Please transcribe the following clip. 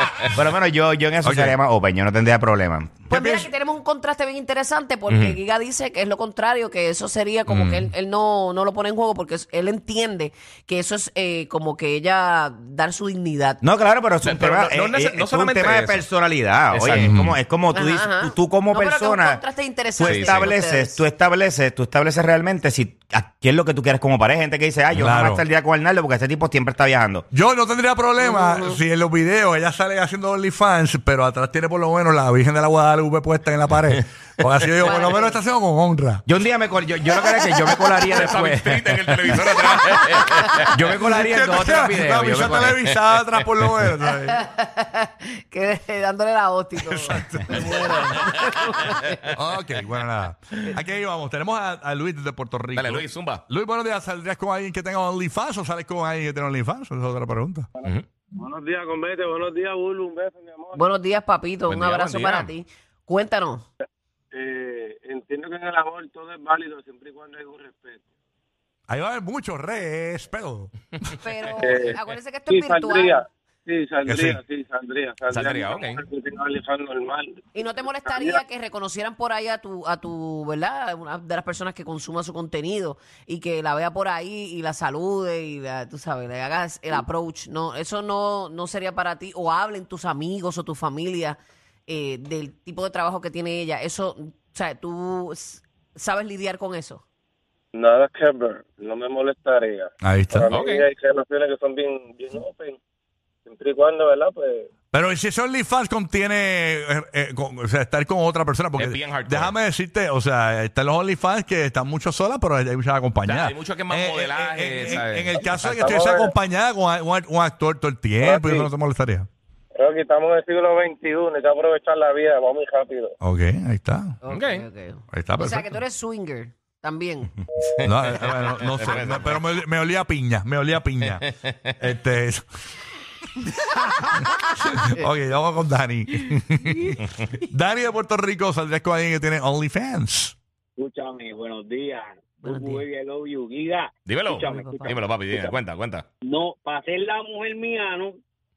Pero bueno, yo, yo en eso Ok. sería más open, yo no tendría problema. Pues mira piensas? que tenemos un contraste bien interesante porque Giga dice que es lo contrario, que eso sería como que él, él no, no lo pone en juego porque es- él entiende que eso es eh, como que ella dar su dignidad. No, claro, pero es un Pero tema, no- no eh, nece- eh, no es un solamente tema de eso. personalidad. Exacto. Oye, es como, es como tú, Ajá, dices- ajá. tú, tú como No, pero que es un persona, contraste tú interesante entre estableces, ustedes. tú estableces, tú estableces realmente si a quién es lo que tú quieres como pareja. Gente que dice, ah, yo Claro. no voy a estar día con Arnaldo porque este tipo siempre está viajando. Yo no tendría problema si en los videos ella sale haciendo OnlyFans, pero atrás tiene por lo menos la Virgen de la Guadalupe puesta en la pared. Porque así yo digo, por lo menos está haciendo con honra. Yo un día me col- yo, yo lo que era es que yo me colaría después. en el televisor atrás. Yo me colaría en dos o tres videos. La yo me misa colaría. televisada atrás por lo menos. ¿sabes? Que dándole la hostia. y todo. Me muero. ok, bueno, nada. Aquí vamos. Tenemos a, a Luis desde Puerto Rico. Dale, Luis, zumba. Luis, buenos días. ¿Saldrías con alguien que tenga OnlyFans o sales con alguien que tenga OnlyFans? Esa es otra pregunta. Buenos días, comete. Buenos días, Bulu. Un beso, mi amor. Buenos días, papito. Buen un día, abrazo buen día. para ti. Cuéntanos. Eh, entiendo que en el amor todo es válido siempre y cuando hay un respeto. Ahí va a haber mucho respeto. Pero acuérdense que esto Sí, es virtual. saldría. Sí, Que saldría, sí, saldría. Saldría, Una ok. mujer que tenga OnlyFans normal. Y no te molestaría que reconocieran por ahí a tu, a tu, ¿verdad? Una de las personas que consuma su contenido y que la vea por ahí y la salude y, la- tú sabes, le hagas el approach. No, eso no, no sería para ti. O hablen tus amigos o tu familia eh, del tipo de trabajo que tiene ella. Eso, o sea, tú s- sabes lidiar con eso. Nada que ver. No me molestaría. Ahí Para está. mí Ok. hay relaciones que son bien, bien open. Siempre y cuando, ¿verdad? Pues Pero ¿y si ese OnlyFans contiene eh, eh, con- o sea, estar con otra persona, porque Es bien hardcore. déjame decirte, o sea, están los OnlyFans que están mucho solas, pero hay muchas acompañadas. Eh, Hay mucho que es más modelaje, en- en- ¿sabes? En, el caso de que Exacto. estés acompañada con a- un, un actor todo el tiempo, Ah, sí. eso no te molestaría. creo que estamos en el siglo XXI. Hay que aprovechar la vida. Vamos muy rápido. Ok, ahí está. Ok, ok. Ahí está, O sea, que perfecto. tú eres swinger también. No, eh, bueno, no sé, no, pero me, oli- me olía a piña, me olía a piña. este, eso. ok, vamos con Dani. Dani de Puerto Rico, saldrías con alguien que tiene OnlyFans. Escúchame, buenos días. Buenos Bubu, días. baby, I love you. Giga, Dímelo. escúchame, papá. escúchame. Dímelo, papi. dime, Cuenta, cuenta. No, para ser la mujer mía, ¿no?